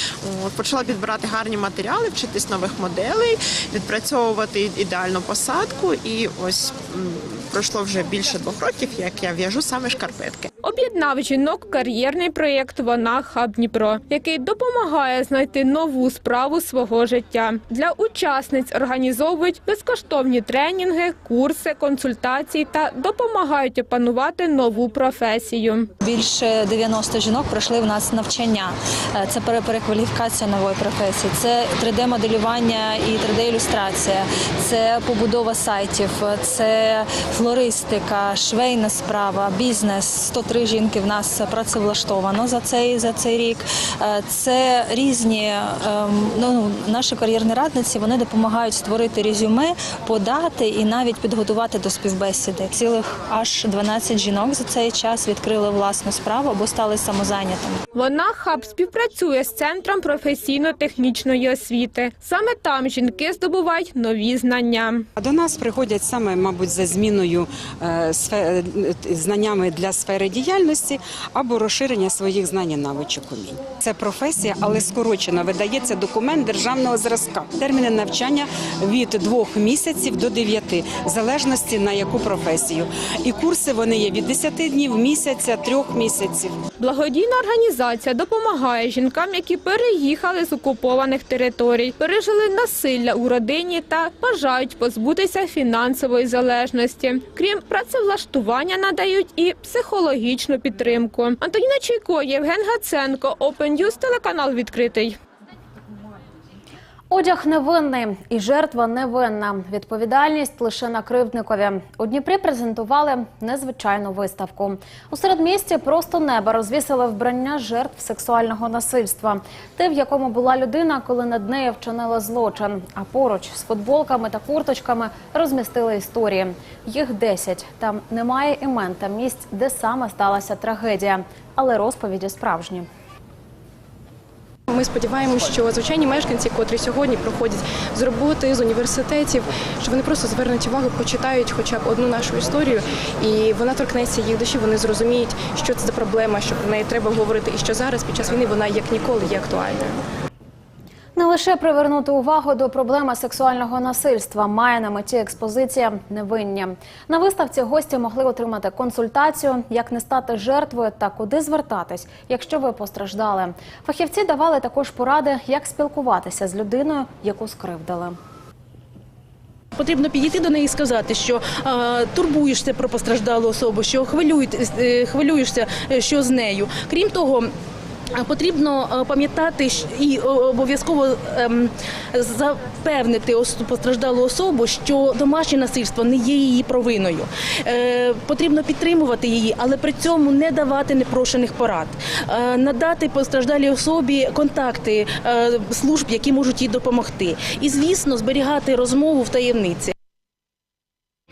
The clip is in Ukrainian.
От почала підбирати гарні матеріали, вчитись нових моделей, відпрацьовувати ідеальну посадку. І ось м, пройшло вже більше двох років, як я в'яжу саме шкарпетки. Об'єднав жінок кар'єрний проєкт Вона Хаб Дніпро, який допомагає знайти нову справу свого життя. Для учасниць організовують безкоштовні тренінги, курси, консультації та допомагають опанувати нову професію. Більше 90 жінок пройшли в нас навчання. Е, Це пере- перекваліфікація нової професії, це 3D-моделювання і 3D-ілюстрація, це побудова сайтів, це флористика, швейна справа, бізнес. 103 жінки в нас працевлаштовано за цей за цей рік. Е, Це різні ем, ну, наші кар'єрні радниці. Вони допомагають створити резюме, подати і навіть підготувати до співбесіди. Цілих аж 12 жінок за цей час відкрили власну справу або стали самозайнятими. Вона хаб співпрацює з центром професійно-технічної освіти. Саме там жінки здобувають нові знання. До нас приходять саме, мабуть, за зміною е, е, знаннями для сфери діяльності або розширення своїх знань і навичок умінь. Це професія, але скорочена. Видається документ державного зразка. Терміни навчання від двох місяців до дев'яти, в залежності на яку професію. І курси вони є від 10 днів, місяця, трьох місяців. Благодійна організація допомагає жінкам, які переїхали з окупованих територій, пережили насилля у родині та бажають позбутися фінансової залежності. Крім працевлаштування, надають і психологічну підтримку. Антоніна Чайко, Євген Гаценко, Open News, телеканал відкритий. Одяг невинний і жертва невинна. Відповідальність лише на кривдникові. У Дніпрі презентували незвичайну виставку. У середмісті просто неба розвісили вбрання жертв сексуального насильства. Те, в якому була людина, коли над нею вчинили злочин. А поруч з футболками та курточками розмістили історії. Їх 10. Там немає імен та місць, де саме сталася трагедія, але розповіді справжні. Ми сподіваємося, що звичайні мешканці, котрі сьогодні проходять з роботи, з університетів, що вони просто звернуть увагу, почитають хоча б одну нашу історію, і вона торкнеться їх душі. Вони зрозуміють, що це за проблема, що про неї треба говорити, і що зараз під час війни вона як ніколи є актуальною. Не лише привернути увагу до проблеми сексуального насильства має на меті експозиція невинні. На виставці гості могли отримати консультацію, як не стати жертвою та куди звертатись, якщо ви постраждали. Фахівці давали також поради, як спілкуватися з людиною, яку скривдили. Потрібно підійти до неї і сказати, що а, турбуєшся про постраждалу особу, що хвилюють- е, хвилюєшся, е, що з нею. Крім того. Потрібно е, пам'ятати і обов'язково ем, запевнити постраждалу особу, що домашнє насильство не є її провиною. Е, потрібно підтримувати її, але при цьому не давати непрошених порад, Е, надати постраждалій особі контакти е, служб, які можуть їй допомогти. І, звісно, зберігати розмову в таємниці.